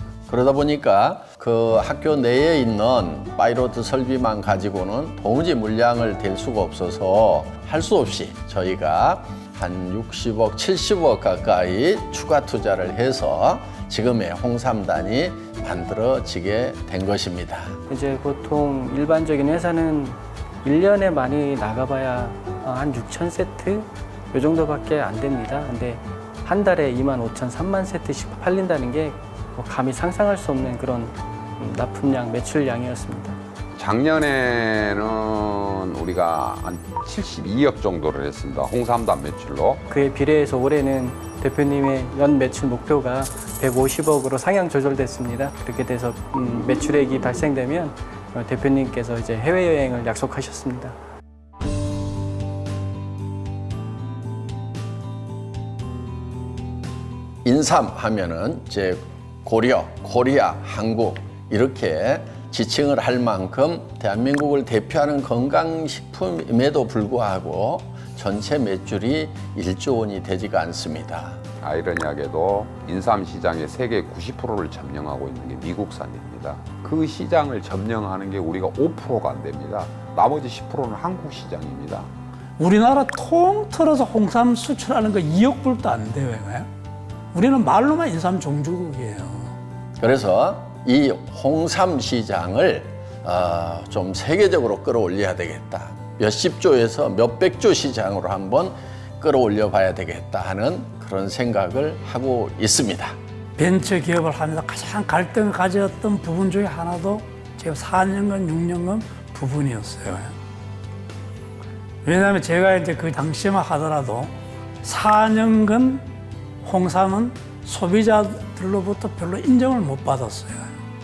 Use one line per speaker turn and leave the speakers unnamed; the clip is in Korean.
그러다 보니까 그 학교 내에 있는 파이로트 설비만 가지고는 도무지 물량을 댈 수가 없어서 할 수 없이 저희가 한 60억, 70억 가까이 추가 투자를 해서 지금의 홍삼단이 만들어지게 된 것입니다.
이제 보통 일반적인 회사는 1년에 많이 나가봐야 한 6천 세트 요 정도밖에 안 됩니다. 근데 한 달에 2만 5천, 3만 세트씩 팔린다는 게뭐 감히 상상할 수 없는 그런 음, 납품량, 매출량이었습니다.
작년에는 우리가 한 72억 정도를 했습니다. 홍삼단 매출로.
그에 비례해서 올해는 대표님의 연 매출 목표가 150억으로 상향 조절됐습니다. 그렇게 돼서 음, 매출액이 발생되면 어, 대표님께서 이제 해외여행을 약속하셨습니다.
인삼 하면은 이제 고려, 코리아, 한국 이렇게 지칭을 할 만큼 대한민국을 대표하는 건강식품임에도 불구하고 전체 매출이 1조 원이 되지가 않습니다.
아이러니하게도 인삼 시장의 세계 90%를 점령하고 있는 게 미국산입니다. 그 시장을 점령하는 게 우리가 5%가 안 됩니다. 나머지 10%는 한국 시장입니다.
우리나라 통틀어서 홍삼 수출하는 거 2억 불도 안 돼요, 얘가요. 우리는 말로만 인삼 종주국이에요.
그래서 이 홍삼 시장을 어, 좀 세계적으로 끌어올려야 되겠다. 몇십 조에서 몇백 조 시장으로 한번 끌어올려 봐야 되겠다 하는 그런 생각을 하고 있습니다.
벤처 기업을 하면서 가장 갈등을 가졌던 부분 중에 하나도 지금 4년간, 6년간 부분이었어요. 왜냐하면 제가 이제 그 당시만 하더라도 4년간 홍삼은 소비자들로부터 별로 인정을 못 받았어요.